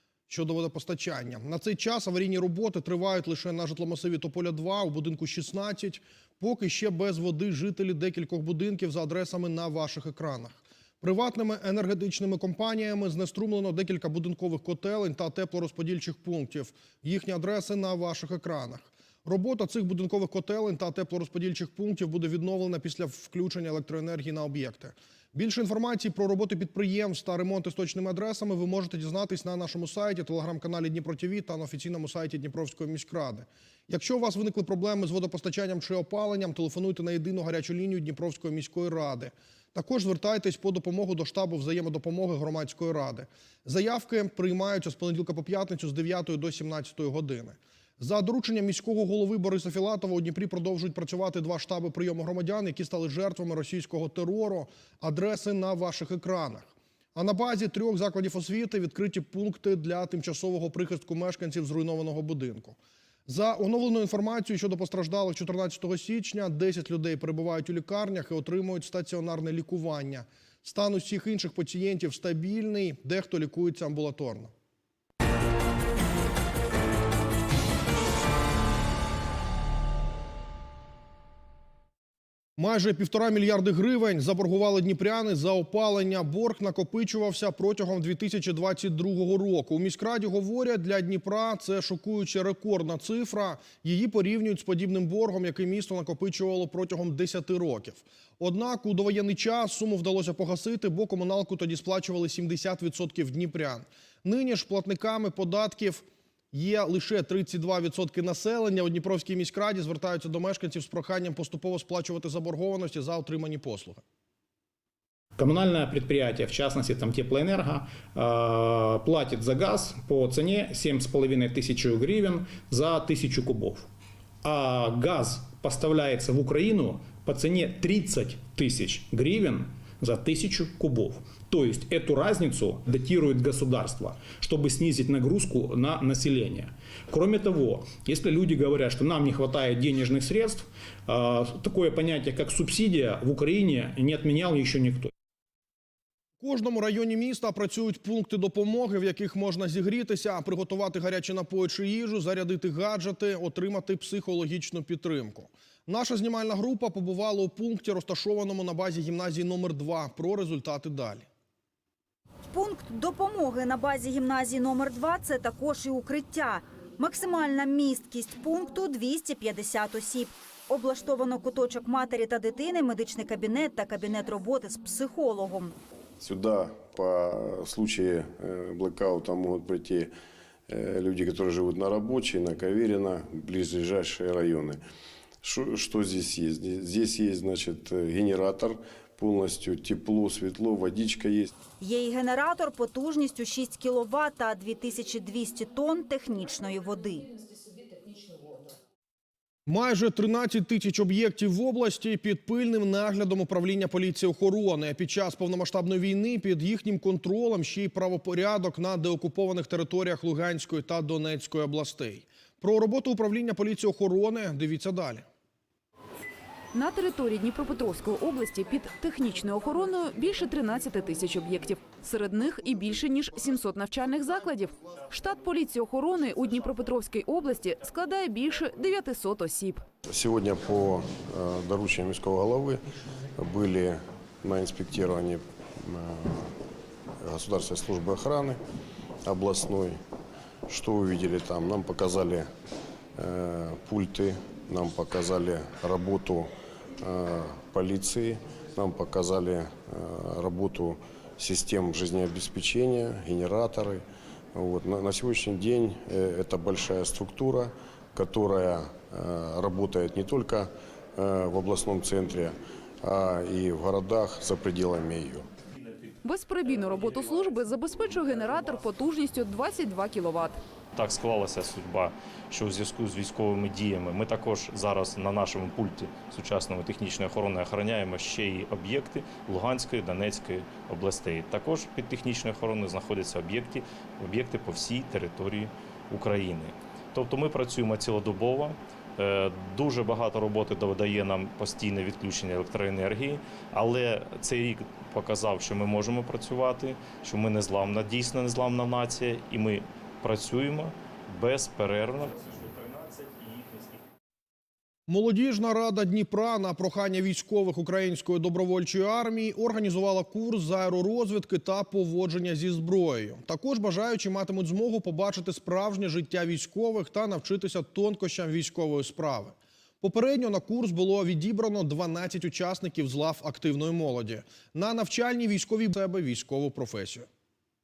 щодо водопостачання. На цей час аварійні роботи тривають лише на житломасиві Тополя 2 у будинку 16. Поки ще без води жителі декількох будинків за адресами на ваших екранах. Приватними енергетичними компаніями знеструмлено декілька будинкових котелень та теплорозподільчих пунктів. Їхні адреси на ваших екранах. Робота цих будинкових котелень та теплорозподільчих пунктів буде відновлена після включення електроенергії на об'єкти. Більше інформації про роботу підприємств та ремонти з точними адресами ви можете дізнатись на нашому сайті, телеграм-каналі Дніпро ТВ та на офіційному сайті Дніпровської міськради. Якщо у вас виникли проблеми з водопостачанням чи опаленням, телефонуйте на єдину гарячу лінію Дніпровської міської ради. Також звертайтесь по допомогу до штабу взаємодопомоги громадської ради. Заявки приймаються з понеділка по п'ятницю з 9 до 17 години. За дорученням міського голови Бориса Філатова у Дніпрі продовжують працювати два штаби прийому громадян, які стали жертвами російського терору. Адреси на ваших екранах. А на базі трьох закладів освіти відкриті пункти для тимчасового прихистку мешканців зруйнованого будинку. За оновленою інформацією щодо постраждалих 14 січня 10 людей перебувають у лікарнях і отримують стаціонарне лікування. Стан усіх інших пацієнтів стабільний, дехто лікується амбулаторно. Майже півтора мільярди гривень заборгували дніпряни за опалення. Борг накопичувався протягом 2022 року. У міськраді говорять, для Дніпра це шокуюча рекордна цифра. Її порівнюють з подібним боргом, який місто накопичувало протягом 10 років. Однак у довоєнний час суму вдалося погасити, бо комуналку тоді сплачували 70% дніпрян. Нині ж платниками податків Є лише 32% населення у Дніпровській міськраді звертаються до мешканців з проханням поступово сплачувати заборгованості за отримані послуги. Коммунальное предприятие, в частності там теплоэнерго, е, платить за газ по цене 7,5 тысяч гривень за тисячу кубов. А газ поставляється в Україну по цене 30 тисяч гривень за тисячу кубов. То есть эту разницу датирует государство, чтобы снизить нагрузку на население. Кроме того, если люди говорят, что нам не хватает денежных средств, такое понятие, как субсидия, в Украине не отменял еще никто. У кожному районі міста працюють пункти допомоги, в яких можна зігрітися, приготувати гарячі напої чи їжу, зарядити гаджети, отримати психологічну підтримку. Наша знімальна група побувала у пункті, розташованому на базі гімназії номер 2 Про результати далі. Пункт допомоги на базі гімназії номер 2 це також і укриття. Максимальна місткість пункту 250 осіб. Облаштовано куточок матері та дитини, медичний кабінет та кабінет роботи з психологом. Сюди по случаю е, блокаута можуть прийти е, люди, которые живуть на робочі, на Каверина, ближайшие райони. Что, что здесь есть? Здесь генератор, полностью тепло, светло, водичка есть. Є і генератор потужністю 6 кВт та 2200 тонн технічної води. Майже 13 тисяч об'єктів в області під пильним наглядом управління поліції охорони. Під час повномасштабної війни під їхнім контролем ще й правопорядок на деокупованих територіях Луганської та Донецької областей. Про роботу управління поліції охорони дивіться далі. На території Дніпропетровської області під технічною охороною більше 13 тисяч об'єктів. Серед них і більше ніж 700 навчальних закладів. Штат поліції охорони у Дніпропетровській області складає більше 900 осіб. Сьогодні по е, дорученню міського голови були на інспектуванні е, Государственной службы охраны областной. Что увидели там? Нам показали е, э, пульты, нам показали работу Э, полиции. Нам показали э, работу систем жизнеобеспечения, генераторы. Вот. На, на сегодняшний день э, это большая структура, которая работает не только в областном центре, а и в городах за пределами ее. Безперебійну роботу служби забезпечує генератор потужністю 22 кВт. так склалася судьба, що у зв'язку з військовими діями ми також зараз на нашому пульті сучасної технічної охорони охороняємо ще й об'єкти Луганської, Донецької областей. Також під технічною охороною знаходяться об'єкти, об'єкти по всій території України. Тобто ми працюємо цілодобово. Е, Дуже багато роботи додає нам постійне відключення електроенергії, але цей рік показав, що ми можемо працювати, що ми незламна, дійсно незламна нація, і ми працюємо безперервно. Молодіжна рада Дніпра на прохання військових української добровольчої армії організувала курс з аеророзвідки та поводження зі зброєю. Також бажаючі матимуть змогу побачити справжнє життя військових та навчитися тонкощам військової справи. Попередньо на курс було відібрано 12 учасників з лав активної молоді на навчальні військові себе військову професію.